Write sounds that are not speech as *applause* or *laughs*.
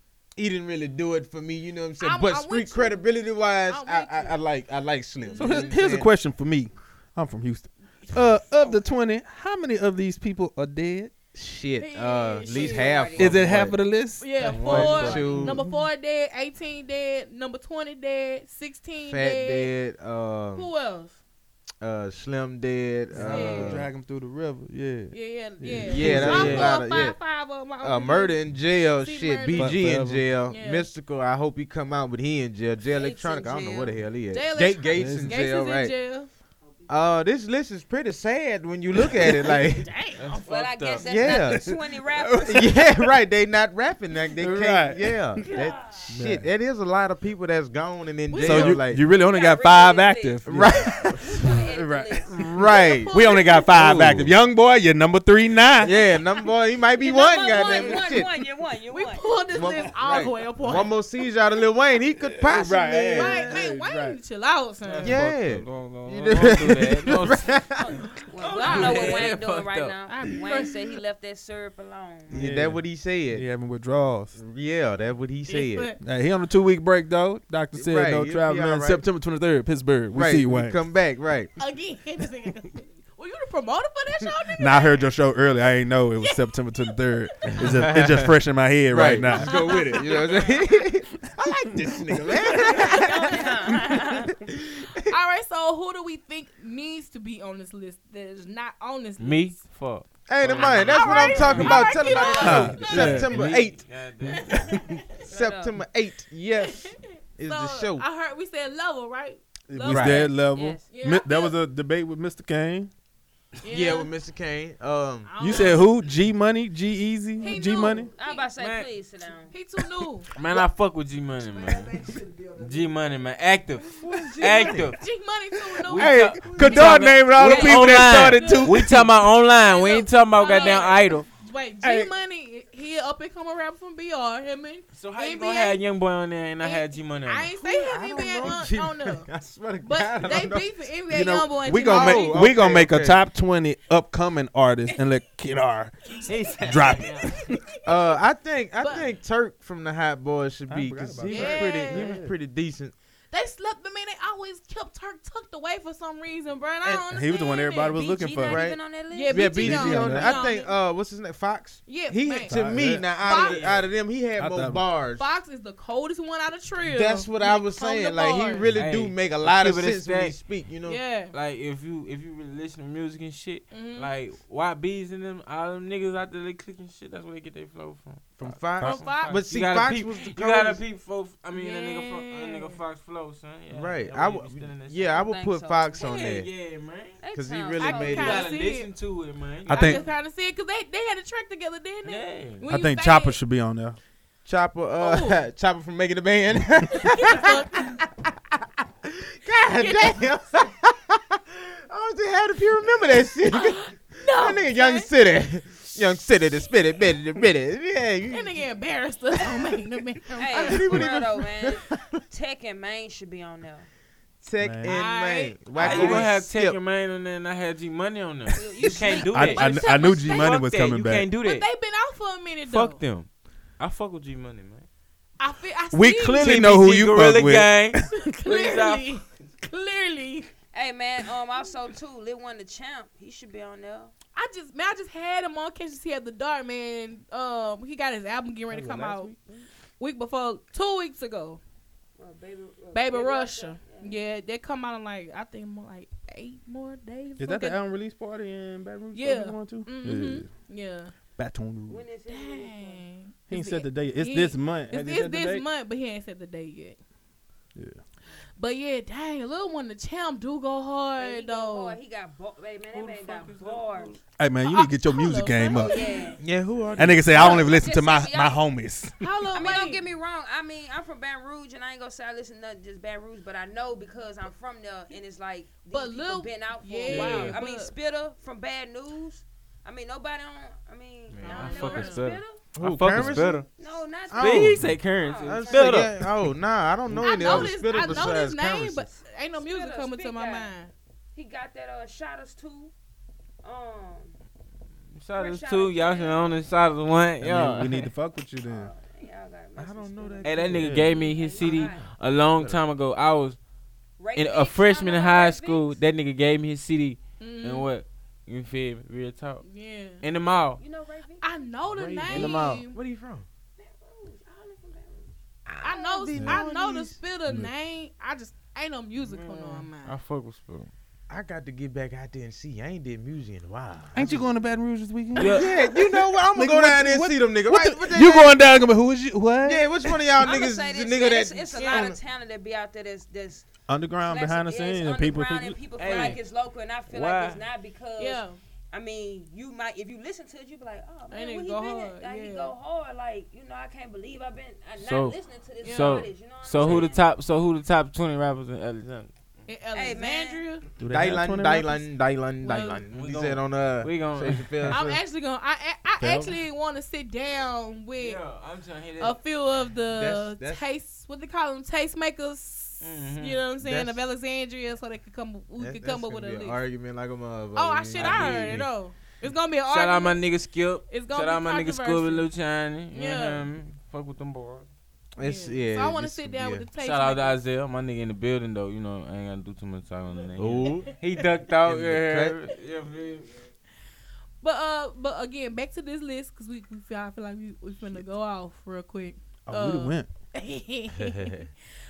he didn't really do it for me. You know what I'm saying? I'm- but I'm street with you. credibility wise, I'm I, with I, you. I like I like Slim. So You know here's what I'm here's a saying? question for me. I'm from Houston. Uh, of the twenty, how many of these people are dead? Shit, Hey, uh, at least shit. half. Is it them, half but- of the list? Yeah, That was four. two. Number four dead, eighteen dead, number twenty dead, sixteen Fat dead. dead, um, Who else? uh, Slim dead, Slim. uh, Drag them through the river. Yeah. Yeah, yeah, Yeah. yeah. Yeah, that's I'm a lot for of- five, yeah. five of my uh, murder in jail. See, Shit, Murder. BG in Forever. jail. Yeah. Mystical. I hope he come out, but he in jail. Jail Gates in Electronica. I don't know jail. where the hell he is. Jail Gates, Electronica. Gates in Gates jail, is in right? jail. Uh, this list is pretty sad when you look at it. Like, Damn. well, I fucked guess up. that's Yeah. not *laughs* the 20 rappers. yeah, right. They not rapping. Like they can't. Right. Yeah, that shit. That is a lot of people that's gone and in So jail. So you, like, you really only We got got five really active. right, right. right. We only got five Ooh. active. Young boy, you're number three nine. *laughs* Yeah, number one. He might be one. Goddamn one, shit. one, you one, you We one. pulled this One- list all the right. way up on. One more seizure out of Lil Wayne. He could possibly. Right, yeah, Right, yeah, man, why you right. need to chill out, son? Yeah. Don't, You don't, know- don't, don't do *laughs* that. Don't s- Well, I don't know what Yeah, Wayne doing fucked right up. now. I'm Wayne crazy. said he left that syrup alone. Yeah, Yeah. that what he said. He Yeah, having withdrawals. that what he said. But Hey, he on a two week break though. Doctor said Right, he'll no be traveling. all right. September twenty third, Pittsburgh. We right, see you, we Wayne. come back. Right. *laughs* again, this *laughs* nigga- were you the promoter for that show, nigga? Now I heard your show early. I ain't know it was September twenty third. It's just, it's just fresh in my *laughs* head right, Let's now. go with it. *laughs* You know what I'm saying? I like this nigga, man. All right, so who do we think needs to be on this list that is not on this Me? list? Fuck. Ain't a mind. That's what I'm talking about. Tell them about it. Huh. September Me? 8th. Goddamn. September 8th. *laughs* Yes. Is the So, show. I heard we said level, right? We Right. that level. Yes. Yeah, Mi- I that feel- was a debate with Mr. Kane. Yeah, with Mr. Kane. Um, I don't You know. said who? G Money, G Easy, He G knew. Money. I'm about to say, Man. please sit down. He too new. Man, I fuck with G Money, man. G Money, man. Active. Active. G Money too *laughs* new. We Hey, talk- Kadar we named all the We people that started too. We talking about online. We ain't talking about Hold on. goddamn idol. Wait, Hey. G Money, he up and coming rapper from BR. Him and So how you NBA? gonna have young boy on there and I had G Money? I ain't say him and NBA on, on there. I swear to But God, I they don't know. beefing NBA You know, Youngboy and we gonna G-Money. make Oh, we gonna okay, make okay. a top twenty upcoming artist and let Kidar drop it. Uh, I think I But- think Turk from the Hot Boys should I be forgot because about he was Turk. pretty he Yeah. was pretty decent. They slept the man. They always kept her tucked away for some reason, bro. And I don't *laughs* He was the one understand everybody it. was looking BG for, not right? even on that list? Yeah, Yeah, BG BG on on it. there. Yeah. I think uh, what's his name? Fox. Yeah, he man. to Fox, me yeah. now out of, Fox. the, out of them he I had more thought- bars. Fox is the coldest one out of trio. That's what I was From the saying. Like he bars. really Hey, do make a lot of give it a sense when he stack. speak. You know. Yeah. Like if you if you really listen to music and shit, Mhm. like YBs and them all them niggas out there they clicking shit, that's where they get their flow from. From Oh, Fox. From Fox. But you see, gotta Fox peep, was the you gotta coldest. peep. Fo- I mean, that nigga, fo- that Yeah. nigga Fox flow, son. Yeah, Right. That I way you would. still in that Yeah, I shit. would think put so, Fox too. on yeah, there. yeah, man. That 'Cause he sounds really like- made You it. Kinda gotta see listen to it, man. I I, think- just kind of see it because they, they had a track together, didn't they? Yeah. When I you think say Chopper it, should be on there. Chopper. Uh, Oh. *laughs* Chopper from making *laughs* the band. *laughs* God damn. *laughs* I was just had if you remember that shit. *laughs* *laughs* that nigga, Young son. City. Young City, the spit it, bit it, the *laughs* bit it. Yeah, you, That nigga embarrassed *laughs* us. on Making the Man. Hey, didn't for even- real though, man. Tech and Maine should be on there. Tech Man. and Maine. Alright. Why I couldn't even we have skip? Tech and Main on there, and I had G Money on there. You- you You can't sleep. do I, that. I, Fuck kn- I knew G Money that. was coming you back. can't do But they that. been out for a minute though. Fuck them. I fuck with G *laughs* Money, man. I feel. I We see it. clearly know who you Gorilla fuck with. *laughs* Gang. *laughs* clearly, clearly. Hey man, um also too, Lil One the Champ, he should be on there. I just man, I just had him on Catches He had the Dark man. Um, he got his album getting ready to That was come last out week? before, two weeks ago. Uh, Baby, uh, Baby Russia. Yeah. Yeah, they come out in like I think more like eight more days. Is that the album release party in Baton Rouge? that we Yeah. Going to? Mhm. Yeah. Yeah. Baton Rouge. When is his release? Dang. He ain't It's said the date. It's He- this month. e- It's, Ain't he it's said the this date? month, but he ain't said the date yet. Yeah. But yeah, dang, little one, the champ do go hard Hey, he got though. bar- He got bar. Hey, man, Who that the man fuck is got Lil bars. Wayne? Hey man, you need to get your Hold music up, game man. up. Yeah. Yeah, who are That nigga say I only listen to my my homies. How little I mean, don't Wayne? get me wrong. I mean, I'm from Baton Rouge, and I ain't gonna say I listen to nothing just Baton Rouge, but I know because I'm from there, and it's like these But people Lil- been out for yeah, a while. Yeah. I mean, but- Spitter from Bad News. I mean, nobody on. I mean, Man, y'all I never fuck heard with of Spitter. Who, Currency? No, not Oh. Spitter. He said currency. I I was Shut said, up. yeah, oh nah, I don't know I any know other this, spitter I know besides this name, Currency. but ain't no music Spitter, coming to speak my out. mind. He got that uh, shot us too. Um, Shout out to two. Y'all should own this. Shout out to one. Yeah. Yeah. We need to fuck with you *laughs* then. uh, y'all got I don't know that. Hey, that nigga Yeah. gave me his CD a long time ago. I was Ray in a Vicks, freshman y'all in know high Ray school. Vicks? That nigga gave me his CD Mhm. and what? You feel me? Real talk. Yeah, In the mall. You know Ray Vicks? I know the Ray Vicks. name. In the mouth. Where you from? Baton Rouge. All of them Baton Rouge. I know, be I knowing know the these. spitter Look. name. I just ain't no music coming Man, on I mine. fuck with Spoon. I got to get back out there and see. I ain't did music in a while. Ain't you going to Baton Rouge this weekend? Yeah. Yeah, you know what? I'm gonna Nigga, go what down the- there and what see them nigga. What Right, the- what they- you going down? But who is you? What? Yeah, which one of y'all I'ma niggas is say the this, nigga it's, that? it's a lot of talent that be out there that's that's Underground, behind the flexible. Yeah, scenes, it's and people. underground people and people Hey. feel like it's local, and I feel Why? like it's not because Yeah, I mean you might if you listen to it you be like oh man nigga where he go been hard, at? Like, he yeah. go hard like you know I can't believe I've been I'm not So- listening to this so- artist you know what So I'm who the saying? top? So who the top twenty rappers in Alexander? in Hey, man. Alexandria. Dylan, Dylan, Dylan, Well, Dylan. we He gon- said on uh, we gon- Shakespeare Field, I'm so- actually gonna. I I, I Tell actually want to sit down with I'm trying to hit a few of the That's- that's- Mm-hmm. taste. What they call them, tastemakers. Mhm. You know what I'm saying of That's- Alexandria, so they could come. We That- could that's come up gonna with a be an list. argument like a motherfucker. oh, I should. I, heard it. Oh, it's gonna be an Shout out my argument. nigga Skip. It's gonna Shout be out my nigga controversial. Scooby Luciani. Yeah. Yeah. Fuck with them boys. It's yeah. Oh, So I want to it's- sit down with the taste. Shout out to Isaiah, my nigga in the building though. You know, I ain't gotta do too much time on the yeah. name. Ooh. He ducked out. In the yeah, cut. yeah, yeah. But uh, but again, back to this list because we, we feel I feel like we we finna go off real *laughs* quick. *laughs* Oh, we Uh, done went. *laughs*